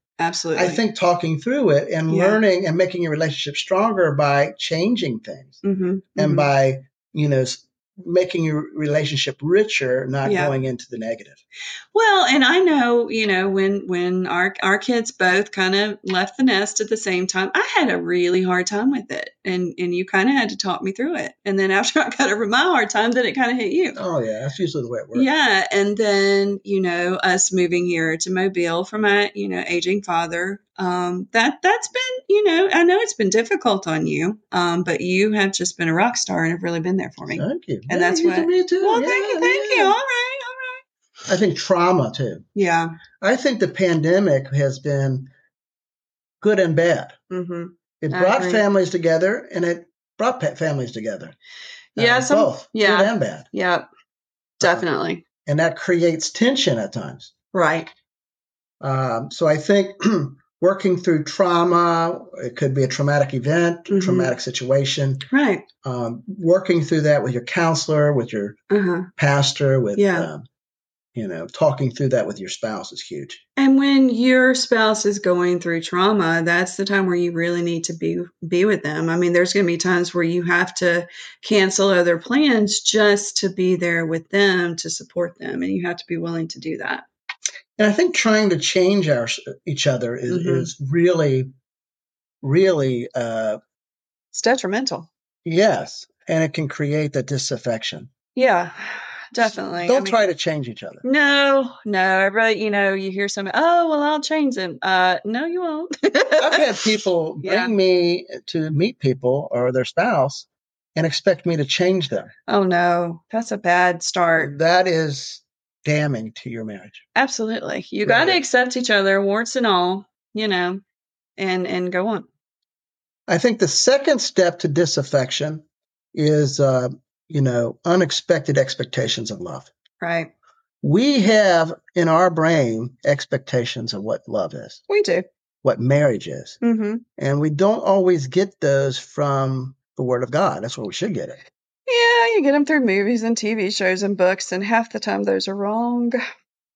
Absolutely. I think talking through it and Yeah. learning and making your relationship stronger by changing things. Mm-hmm, and by you know s- making your relationship richer not Yeah. going into the negative well, and I know, you know, when when our our kids both kind of left the nest at the same time, I had a really hard time with it, and and you kind of had to talk me through it, and then after I got over my hard time, then it kind of hit you. oh yeah that's usually the way it works Yeah, and then you know us moving here to Mobile for my you know aging father. Um, that that's been you know I know it's been difficult on you, um, but you have just been a rock star and have really been there for me. thank you And that's you what- did me too Well, Yeah, thank you, thank yeah. you. All right, all right. i think trauma too Yeah. i think the pandemic has been good and bad Mm-hmm. it I brought agree. families together and it brought pet families together Uh, Yeah, some- both yeah. good and bad Yep. Definitely. and that creates tension at times Right. Um, so I think working through trauma, it could be a traumatic event, Mhm. traumatic situation, Right. um, working through that with your counselor, with your Uh huh. pastor, with, Yeah. um, you know, talking through that with your spouse is huge. And when your spouse is going through trauma, that's the time where you really need to be be with them. I mean, there's going to be times where you have to cancel other plans just to be there with them to support them, and you have to be willing to do that. And I think trying to change our each other is, Mhm. is really, really, uh, It's detrimental. yes. And it can create the disaffection. Yeah, definitely. I Don't mean- try to change each other. No, no. Everybody, you know, you hear somebody, oh, well, I'll change them. Uh, no, you won't. I've had people bring Yeah. me to meet people or their spouse and expect me to change them. Oh no, that's a bad start. That is damning to your marriage. Absolutely. You Right. got to accept each other, warts and all, you know, and and go on. I think the second step to disaffection is, uh, you know, unexpected expectations of love. Right. We have in our brain expectations of what love is, We do. what marriage is, Mm-hmm. and we don't always get those from the Word of God. That's where we should get it. Yeah, you get them through movies and TV shows and books, and half the time those are wrong.